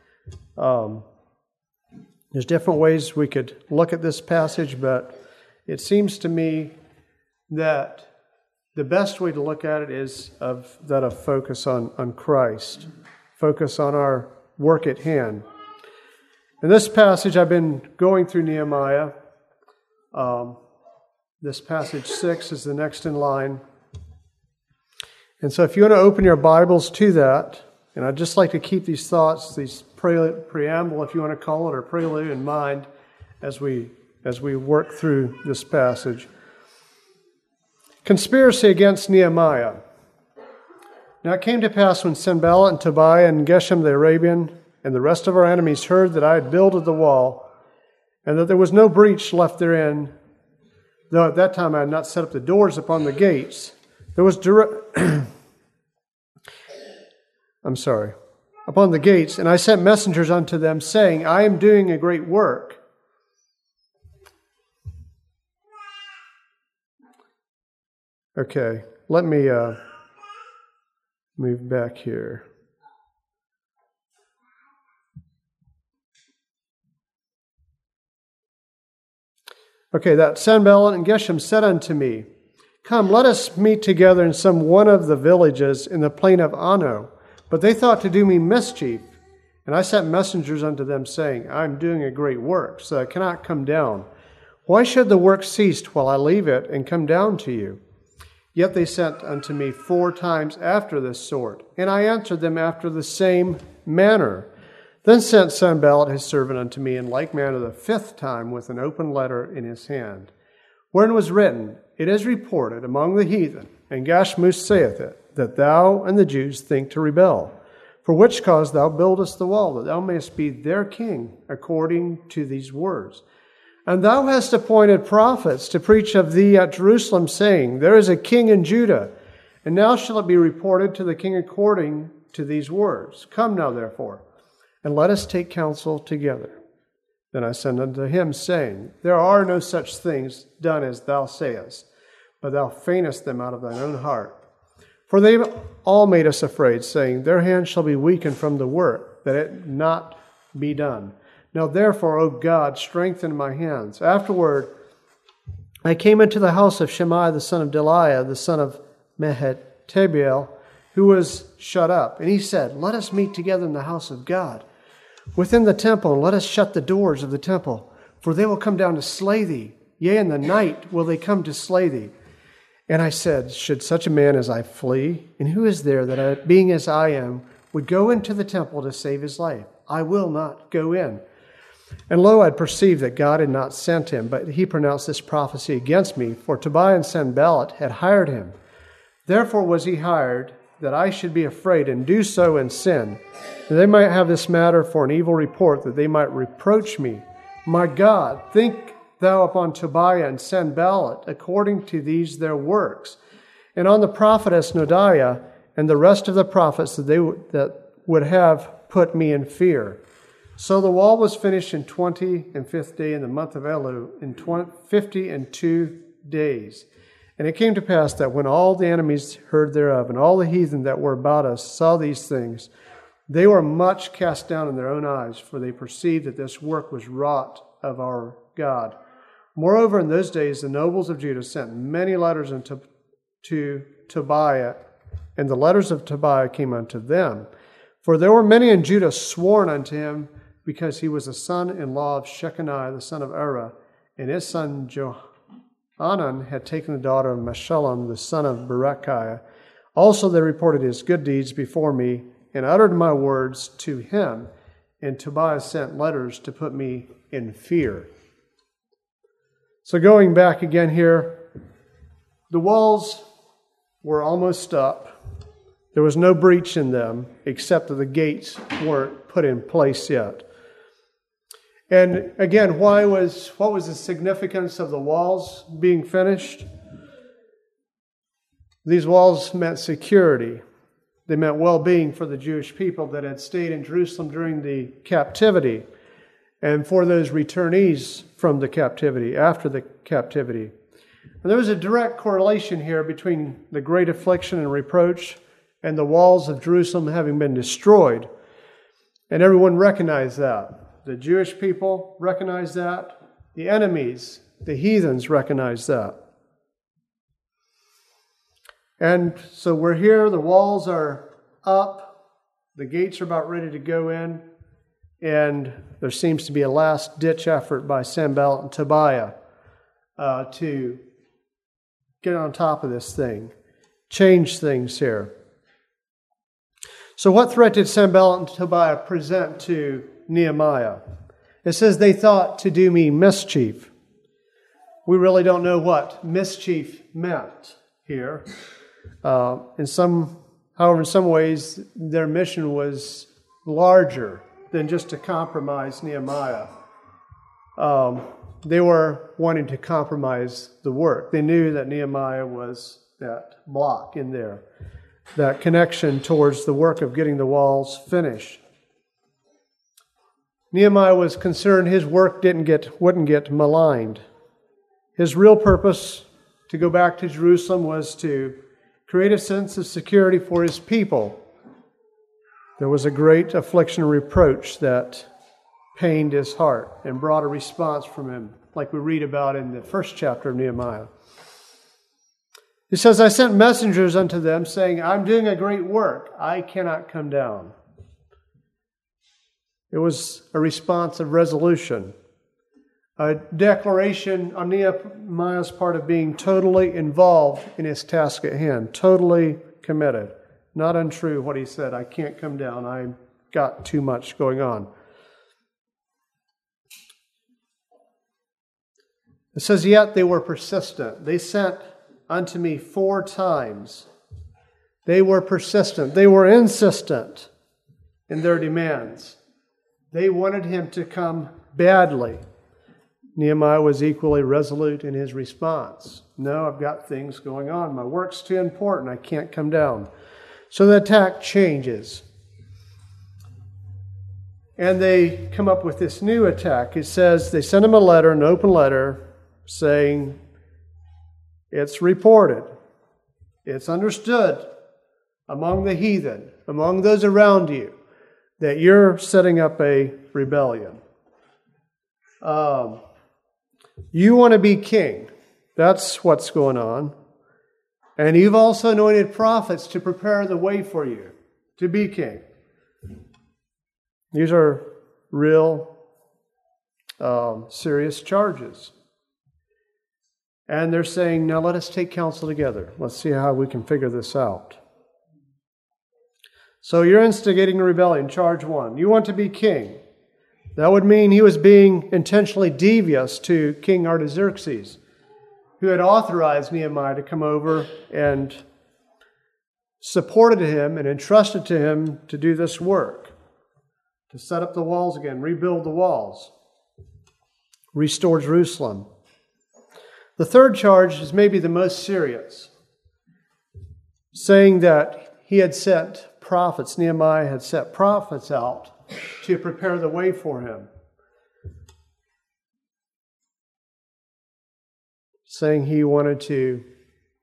Um, there's different ways we could look at this passage, but it seems to me that the best way to look at it is of that of focus on, on Christ, focus on our work at hand. In this passage, I've been going through Nehemiah. Um, this passage six is the next in line. And so, if you want to open your Bibles to that, and I'd just like to keep these thoughts, these pre- preamble, if you want to call it, or prelude in mind as we as we work through this passage. Conspiracy against Nehemiah. Now it came to pass when Sanballat and Tobiah and Geshem the Arabian and the rest of our enemies heard that I had builded the wall, and that there was no breach left therein, though at that time I had not set up the doors upon the gates, there was direct. I'm sorry, upon the gates, and I sent messengers unto them, saying, I am doing a great work. Okay, let me uh, move back here. Okay, that Sanballat and Geshem said unto me, Come, let us meet together in some one of the villages in the plain of Ono. But they thought to do me mischief. And I sent messengers unto them, saying, I am doing a great work, so I cannot come down. Why should the work cease while I leave it and come down to you? Yet they sent unto me four times after this sort, and I answered them after the same manner. Then sent Sanballat his servant unto me in like manner the fifth time with an open letter in his hand, wherein was written, It is reported among the heathen, and Gashmu saith it, that thou and the Jews think to rebel. For which cause thou buildest the wall, that thou mayest be their king, according to these words. And thou hast appointed prophets to preach of thee at Jerusalem, saying, There is a king in Judah. And now shall it be reported to the king according to these words. Come now, therefore, and let us take counsel together. Then I sent unto him, saying, There are no such things done as thou sayest, but thou feignest them out of thine own heart. For they all made us afraid, saying, Their hand shall be weakened from the work, that it not be done. Now therefore, O God, strengthen my hands. Afterward, I came into the house of Shemaiah the son of Delaiah, the son of Mehetabeel, who was shut up. And he said, Let us meet together in the house of God, within the temple, and let us shut the doors of the temple, for they will come down to slay thee. Yea, in the night will they come to slay thee. And I said, Should such a man as I flee? And who is there that, I, being as I am, would go into the temple to save his life? I will not go in. And lo, I perceived that God had not sent him, but he pronounced this prophecy against me, for Tobiah and Sanballat had hired him. Therefore was he hired, that I should be afraid and do so in sin, that they might have this matter for an evil report, that they might reproach me. My God, think thou upon Tobiah and Sanballat according to these their works, and on the prophetess Noadiah and the rest of the prophets that they that would have put me in fear. So the wall was finished in twenty and fifth day in the month of Elul in 20, fifty and two days. And it came to pass that when all the enemies heard thereof, and all the heathen that were about us saw these things, they were much cast down in their own eyes, for they perceived that this work was wrought of our God. Moreover, in those days, the nobles of Judah sent many letters unto, to Tobiah, and the letters of Tobiah came unto them. For there were many in Judah sworn unto him, because he was a son in law of Shechaniah, the son of Arah, and his son Johanan had taken the daughter of Meshullam, the son of Berechiah. Also, they reported his good deeds before me, and uttered my words to him. And Tobiah sent letters to put me in fear. So, going back again here, the walls were almost up. There was no breach in them, except that the gates weren't put in place yet. And again, why was what was the significance of the walls being finished? These walls meant security. They meant well-being for the Jewish people that had stayed in Jerusalem during the captivity and for those returnees from the captivity after the captivity. And there was a direct correlation here between the great affliction and reproach and the walls of Jerusalem having been destroyed. And everyone recognized that. The Jewish people recognized that. The enemies, the heathens, recognized that. And so we're here, the walls are up, the gates are about ready to go in, and there seems to be a last ditch effort by Sanballat and Tobiah uh, to get on top of this thing, change things here. So, what threat did Sanballat and Tobiah present to Nehemiah? It says they thought to do me mischief. We really don't know what mischief meant here. Uh, in some, however, in some ways, their mission was larger than just to compromise Nehemiah. Um, they were wanting to compromise the work. They knew that Nehemiah was that block in there that connection towards the work of getting the walls finished. Nehemiah was concerned his work didn't get, wouldn't get maligned. His real purpose to go back to Jerusalem was to create a sense of security for his people. There was a great affliction and reproach that pained his heart and brought a response from him, like we read about in the first chapter of Nehemiah. He says, I sent messengers unto them, saying, I'm doing a great work. I cannot come down. It was a response of resolution, a declaration on Nehemiah's part of being totally involved in his task at hand, totally committed. Not untrue what he said, I can't come down. I've got too much going on. It says, Yet they were persistent. They sent unto me four times. They were persistent, they were insistent in their demands. They wanted him to come badly. Nehemiah was equally resolute in his response. No, I've got things going on. My work's too important. I can't come down. So the attack changes. And they come up with this new attack. It says they send him a letter, an open letter, saying, it's reported, it's understood among the heathen, among those around you, that you're setting up a rebellion. Um, you want to be king. That's what's going on. And you've also anointed prophets to prepare the way for you to be king. These are real um, serious charges. And they're saying, now let us take counsel together. Let's see how we can figure this out. So you're instigating a rebellion, charge one. You want to be king. That would mean he was being intentionally devious to King Artaxerxes, who had authorized Nehemiah to come over and supported him and entrusted to him to do this work, to set up the walls again, rebuild the walls, restore Jerusalem. The third charge is maybe the most serious, saying that he had sent prophets, Nehemiah had set prophets out to prepare the way for him. Saying he wanted to,